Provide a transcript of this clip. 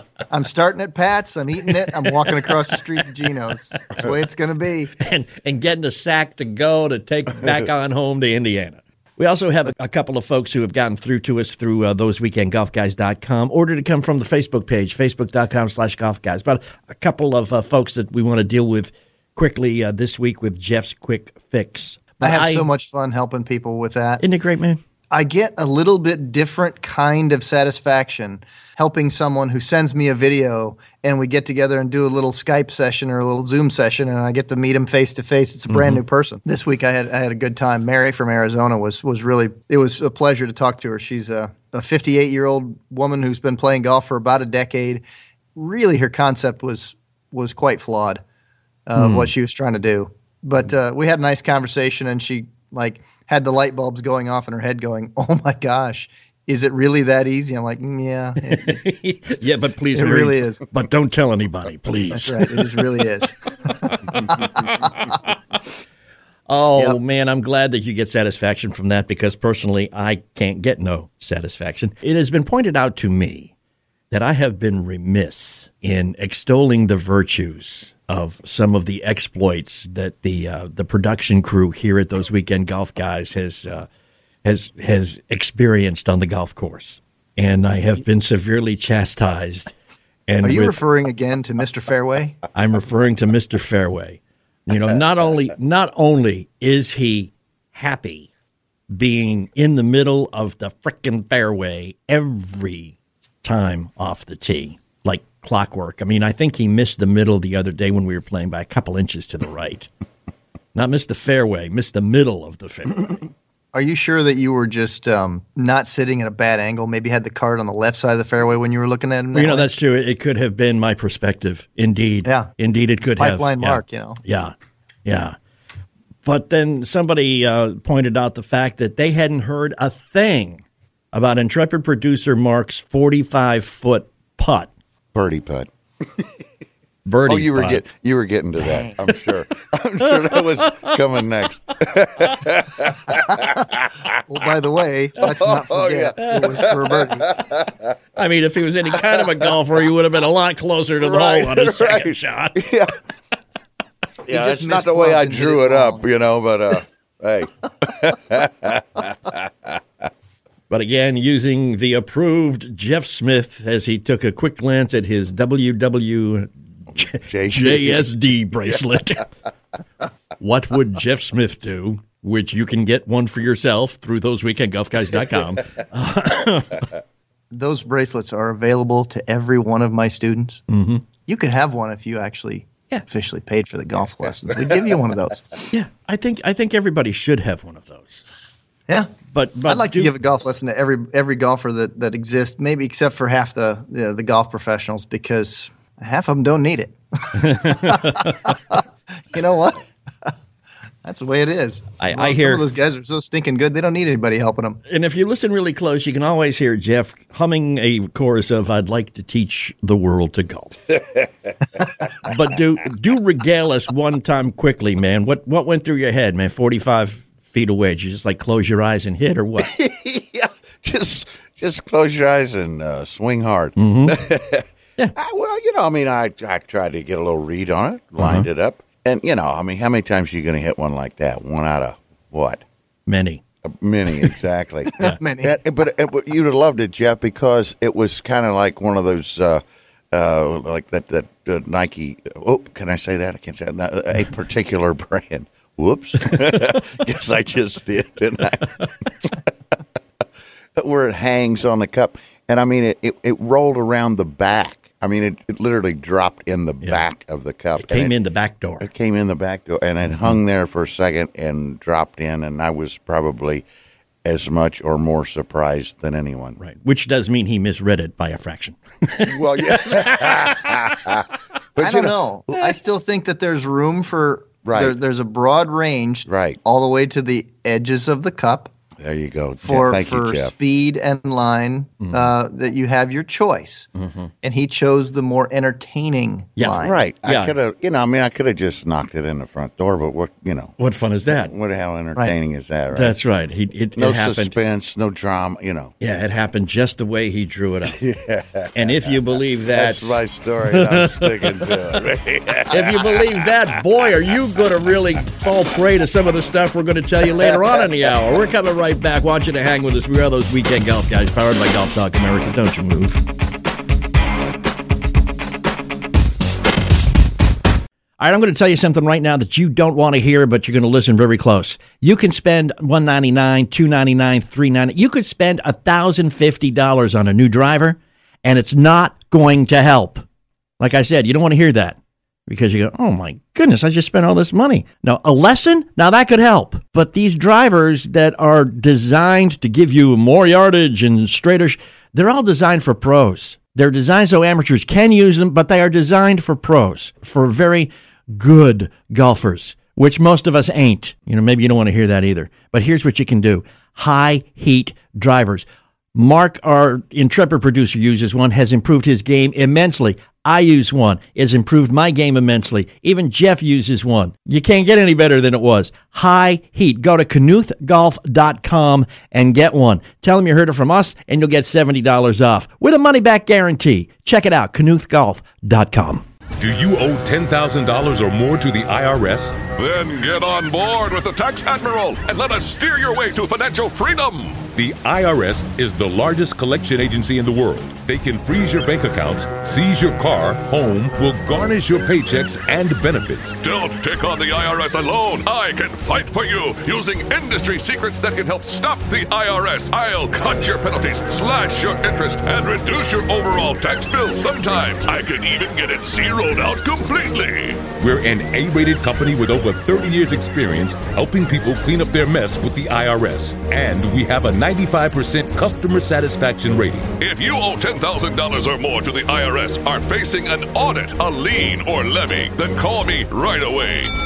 I'm starting at Pat's. I'm eating it. I'm walking across the street to Geno's. That's the way it's going to be. and, and getting a sack to go to take back on home to Indiana. We also have a, a couple of folks who have gotten through to us through uh, thoseweekendgolfguys.com, order to come from the Facebook page, facebook.com slash golfguys. But a couple of uh, folks that we want to deal with quickly uh, this week with Jeff's Quick Fix. I have I- so much fun helping people with that. Isn't it great, man? I get a little bit different kind of satisfaction helping someone who sends me a video and we get together and do a little Skype session or a little Zoom session and I get to meet them face to face. It's a brand new person. This week I had I had a good time. Mary from Arizona was was really it was a pleasure to talk to her. She's a a 58 year old woman who's been playing golf for about a decade. Really, her concept was was quite flawed uh, of what she was trying to do. But uh, we had a nice conversation, and she like had the light bulbs going off in her head, going, "Oh my gosh, is it really that easy?" I'm like, mm, "Yeah, it- yeah, but please, It Mary, really is. But don't tell anybody, please. that's right. It is, really is." Oh Yep. man, I'm glad that you get satisfaction from that because personally, I can't get no satisfaction. It has been pointed out to me that I have been remiss in extolling the virtues of some of the exploits that the uh, the production crew here at those weekend golf guys has uh, has has experienced on the golf course, and I have been severely chastised. And Are you with- referring again to Mr. Fairway? I'm referring to Mr. Fairway. You know, not only not only is he happy being in the middle of the frickin' fairway every time off the tee, clockwork. I mean, I think he missed the middle the other day when we were playing by a couple inches to the right. Not missed the fairway, missed the middle of the fairway. Are you sure that you were just um, not sitting at a bad angle? Maybe had the card on the left side of the fairway when you were looking at him. Well, you know, way? that's true. It could have been my perspective. Indeed. Yeah. Indeed, it could have. pipeline Yeah. mark, you know. Yeah. Yeah. But then somebody uh, pointed out the fact that they hadn't heard a thing about intrepid producer Mark's 45 foot putt. Birdie putt. Birdie Oh, you were putt. get you were getting to that. I'm sure. I'm sure that was coming next. Well, by the way, let's not Oh, forget it was for a birdie. I mean, if he was any kind of a golfer, he would have been a lot closer to the Right, hole on his second right. shot. Yeah, yeah. just That's not the way I misquoted and did drew it up, you know. But uh, hey, But again, using the approved Jeff Smith as he took a quick glance at his WW JSD bracelet. what would Jeff Smith do? Which you can get one for yourself through thoseweekendgolfguys.com. Those bracelets are available to every one of my students. Mm-hmm. You could have one if you actually Yeah. officially paid for the golf lessons. We'd give you one of those. yeah, I think I think everybody should have one of those. Yeah. But, but I'd like do- to give a golf lesson to every every golfer that, that exists, maybe except for half the you know, the golf professionals, because half of them don't need it. you know what? That's the way it is. I- Well, I hear- some of those guys are so stinking good they don't need anybody helping them. And if you listen really close, you can always hear Jeff humming a chorus of "I'd like to teach the world to golf." but do do regale us one time quickly, man. What what went through your head, man? Forty five feet away, did you just like close your eyes and hit, or what? yeah, just just close your eyes and uh, swing hard. Yeah. I, well, you know, I mean, I I tried to get a little read on it, lined it up, and you know, I mean, how many times are you going to hit one like that? One out of what? Many. Many, exactly. Many. And- but, uh, but you'd have loved it, Jeff, because it was kind of like one of those, uh, uh, like that that uh, Nike. Oh, can I say that? I can't say that. A particular brand. Whoops. Guess I just did, didn't I? Where it hangs on the cup, and I mean, it, it, it rolled around the back. I mean, it, it literally dropped in the back of the cup. It came it- in the back door. it came in the back door and it hung there for a second and dropped in, and I was probably as much or more surprised than anyone. Right. Which does mean he misread it by a fraction. Well, yes. but I don't know. I still think that there's room for Right. There, there's a broad range, Right. all the way to the edges of the cup There you go. for Thank for you, Jeff. speed and line. Uh, that you have your choice, and he chose the more entertaining Yeah, line. Right. Yeah. I could have, you know, I mean, I could have just knocked it in the front door, but what, you know, What fun is that? what the hell entertaining is that, right? That's right. He it, no it happened. suspense, no drama, you know. Yeah, it happened just the way he drew it up. yeah. And if you believe that, That's my story. and I'm sticking to it. if you believe that, boy, are you going to really fall prey to some of the stuff we're going to tell you later on in the hour. We're coming right back. Want you to hang with us. We are those weekend golf guys, powered by Golf Talk America. Don't you move. All right, I'm going to tell you something right now that you don't want to hear, but you're going to listen very close. You can spend 199, $299, $399. You could spend $1,050 on a new driver, and it's not going to help. Like I said, you don't want to hear that because you go, oh my goodness, I just spent all this money. Now, a lesson, now that could help. But these drivers that are designed to give you more yardage and straighter, they're all designed for pros. They're designed so amateurs can use them, but they are designed for pros, for very good golfers, which most of us ain't. You know, maybe you don't want to hear that either. But here's what you can do high heat drivers. Mark, our intrepid producer, uses one, has improved his game immensely. I use one, it's improved my game immensely. Even Jeff uses one. You can't get any better than it was. High heat. Go to knuthgolf.com and get one. Tell them you heard it from us, and you'll get $70 off with a money back guarantee. Check it out, knuthgolf.com. Do you owe $10,000 or more to the IRS? Then get on board with the Tax Admiral and let us steer your way to financial freedom. The IRS is the largest collection agency in the world. They can freeze your bank accounts, seize your car, home, will garnish your paychecks and benefits. Don't take on the IRS alone. I can fight for you using industry secrets that can help stop the IRS. I'll cut your penalties, slash your interest, and reduce your overall tax bill. Sometimes I can even get it zeroed out completely. We're an A rated company with over 30 years' experience helping people clean up their mess with the IRS. And we have a 95% customer satisfaction rating. If you owe $10,000 or more to the IRS, are facing an audit, a lien, or levy, then call me right away.